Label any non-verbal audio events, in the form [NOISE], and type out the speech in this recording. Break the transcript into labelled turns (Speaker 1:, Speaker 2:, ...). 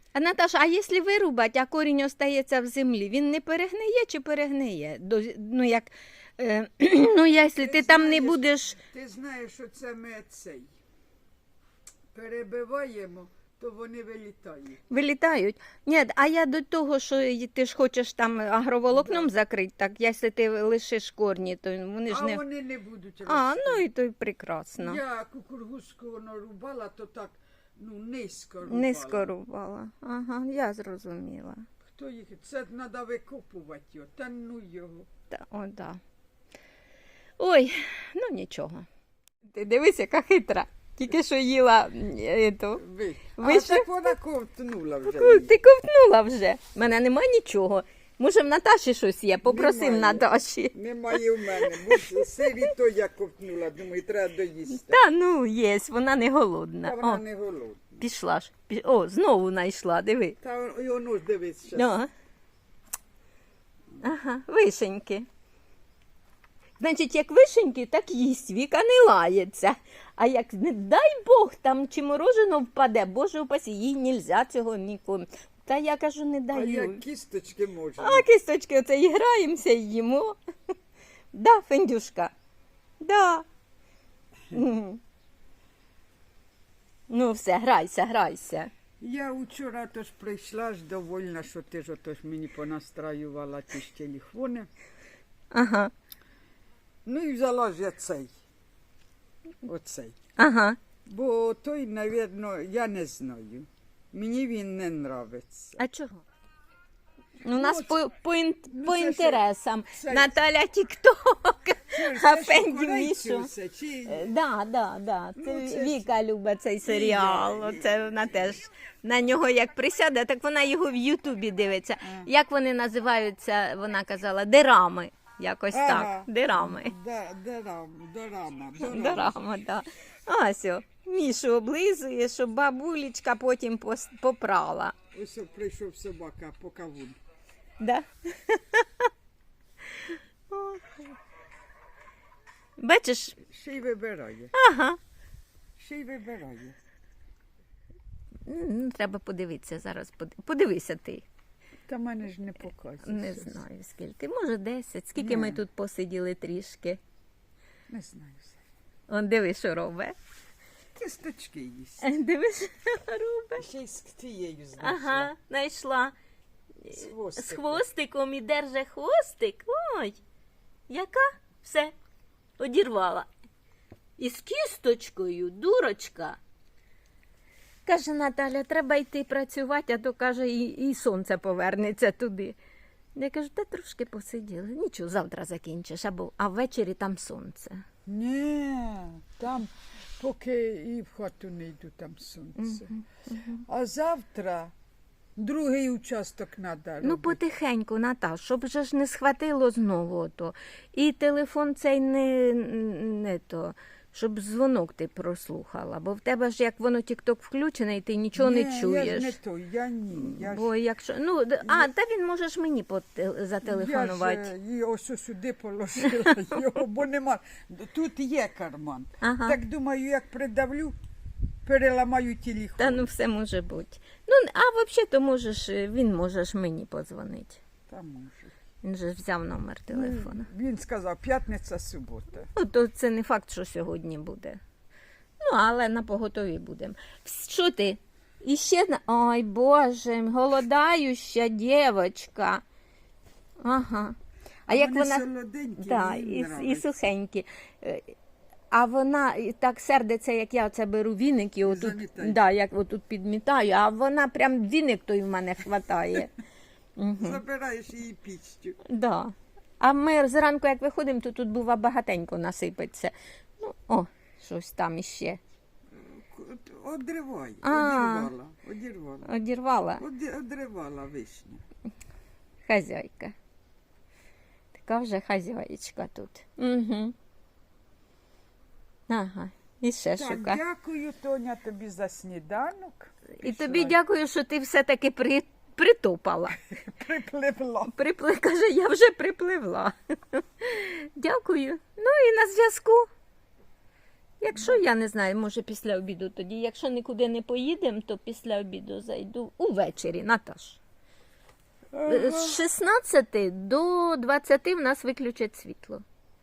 Speaker 1: А Наташа, а якщо вирубати, а корінь остається в землі, він не перегниє чи перегниє? До, ну, як, е, [CLEARS THROAT] ну, якщо ти там не
Speaker 2: знаєш,
Speaker 1: будеш.
Speaker 2: Ти знаєш, що це ми цей перебиваємо, то вони вилітають.
Speaker 1: Вилітають. Ні, а я до того, що й- ти ж хочеш там агроволокном закрити, так якщо ти лишиш корні, то вони ж
Speaker 2: а
Speaker 1: не.
Speaker 2: вони не будуть
Speaker 1: А,
Speaker 2: рости.
Speaker 1: ну і то й прекрасно.
Speaker 2: Я кукургузку воно рубала, то так ну, низько рубала.
Speaker 1: Низько рубала. Ага, я зрозуміла.
Speaker 2: Хто їх? Це треба викопувати його. Та ну його.
Speaker 1: Та, о, да. Ой, ну нічого. Ти дивись, яка хитра. Тільки що їла м, е.
Speaker 2: Ви.
Speaker 1: Ви
Speaker 2: а
Speaker 1: що?
Speaker 2: так вона ковтнула вже.
Speaker 1: Ти ковтнула вже. У мене нема нічого. Може, в Наташі щось є? Попросив
Speaker 2: Немає.
Speaker 1: Наташі.
Speaker 2: Немає в мене. Бо сирі то я ковтнула, думаю, треба доїсти.
Speaker 1: Та ну є, вона не голодна.
Speaker 2: Та вона
Speaker 1: О,
Speaker 2: не голодна.
Speaker 1: пішла ж. Пі- О, знову знайшла, диви.
Speaker 2: Та і воно ж дивись щас.
Speaker 1: Ага. Ага, вишеньки. Значить, як вишеньки, так їсть. Віка не лається. А як не дай Бог, там чи морожено впаде, Боже упасі, їй нельзя цього нікому. Та я кажу, не
Speaker 2: А
Speaker 1: даю.
Speaker 2: як кісточки можна.
Speaker 1: А кісточки, оце і граємося і їмо. [LAUGHS] Да, Фендюшка. Да. Ну, все, грайся, грайся.
Speaker 2: Я вчора тож прийшла ж довольна, що ти ж отож мені понастраювала ті ж телефони.
Speaker 1: Ага,
Speaker 2: Ну і взяла ж я цей. Оцей.
Speaker 1: ага.
Speaker 2: Бо той, навірно, я не знаю. Мені він не нравиться.
Speaker 1: А чого? Ну, у нас
Speaker 2: Ну,
Speaker 1: по, по, ін-
Speaker 2: ну,
Speaker 1: по
Speaker 2: це
Speaker 1: інтересам.
Speaker 2: це-
Speaker 1: Наталя Тікток.
Speaker 2: Це
Speaker 1: А
Speaker 2: що
Speaker 1: Мішу.
Speaker 2: чи...
Speaker 1: Е, Да, да, да. Це
Speaker 2: Ну, це ж-
Speaker 1: Віка любить цей серіал. Це вона теж на нього як присяде, так вона його в Ютубі дивиться. Як вони називаються, вона казала, дирами. Якось
Speaker 2: Ага.
Speaker 1: так. Дирами.
Speaker 2: Да, дорама, дорама, дорама.
Speaker 1: Да. Ось, о, Мішу облизує, щоб бабулечка потім попрала.
Speaker 2: Ось прийшов собака по кавун.
Speaker 1: Да? Бачиш,
Speaker 2: Ще й вибирає.
Speaker 1: ага.
Speaker 2: Ще й вибирає.
Speaker 1: М, Треба подивитися зараз. Подивися ти.
Speaker 2: Та мене ж не показує.
Speaker 1: Не
Speaker 2: щось.
Speaker 1: знаю скільки. Може 10. Скільки ми тут посиділи трішки.
Speaker 2: Не знаю.
Speaker 1: Он диви, що робить.
Speaker 2: Кісточки їсть.
Speaker 1: Е, Диви, що робить.
Speaker 2: Ще й з тією знайшла.
Speaker 1: Ага, знайшла.
Speaker 2: З
Speaker 1: З
Speaker 2: хвостиком.
Speaker 1: хвостиком і держи хвостик. Ой, яка? Все, одірвала. І з кісточкою, дурочка. Каже Наталя, треба йти працювати, а то каже, і, і сонце повернеться туди. Я кажу, та трошки посиділи. Нічого, завтра закінчиш, або, а ввечері там сонце.
Speaker 2: Ні, там поки і в хату не йду, там сонце. А завтра другий участок треба
Speaker 1: Ну, потихеньку, Наташ, щоб вже ж не схватило знову то. І телефон цей не, не то, щоб дзвонок ти прослухала. Бо в тебе ж як воно тік-ток включений, ти нічого
Speaker 2: Ні,
Speaker 1: не чуєш.
Speaker 2: Я ж не той, я ні. Я ж,
Speaker 1: Бо якщо. Ну, а, та він можеш мені поте- зателефонувати.
Speaker 2: Я ж е, її ось сюди положила [LAUGHS] його, бо нема. Тут є карман.
Speaker 1: Ага.
Speaker 2: Так думаю, як придавлю, переламаю телефон.
Speaker 1: Та ну все може бути. Ну, а взагалі то можеш, е, він можеш мені подзвонити.
Speaker 2: Та може.
Speaker 1: Він же ж взяв номер телефона.
Speaker 2: Він сказав, п'ятниця, субота.
Speaker 1: Ну, то це не факт, що сьогодні буде. Ну, але на поготові будемо. Що ти? І ще на. Ой, Боже, голодающа дівчинка. Ага. А як
Speaker 2: Вони
Speaker 1: вона.
Speaker 2: солоденькі,
Speaker 1: Да, і, і сухенькі. Е, А вона так сердиться, як я оце беру віник і отут, да, як отут підмітаю, а вона прям віник той в мене хватає. [LAUGHS]
Speaker 2: Забираєш її піччю.
Speaker 1: Да. А ми зранку, як виходимо, то тут бува багатенько насипеться. Ну, о, щось там іще.
Speaker 2: Одривай,
Speaker 1: А.
Speaker 2: одірвала, одірвала.
Speaker 1: Одірвала
Speaker 2: Оді- Одривала вишню.
Speaker 1: хазяйка. Така вже хазяєчка тут. Угу. Ага. І ще
Speaker 2: Так,
Speaker 1: шука.
Speaker 2: дякую, Тоня, тобі за сніданок.
Speaker 1: І тобі дякую, що ти все-таки при... притопала. [LAUGHS]
Speaker 2: Припливла.
Speaker 1: Припли... Каже, я вже припливла. [LAUGHS] Дякую. Ну і на зв'язку. Якщо я не знаю, може після обіду тоді. Якщо нікуди не поїдемо, то після обіду зайду увечері, Наташ. З 16 до 20 в нас виключать світло.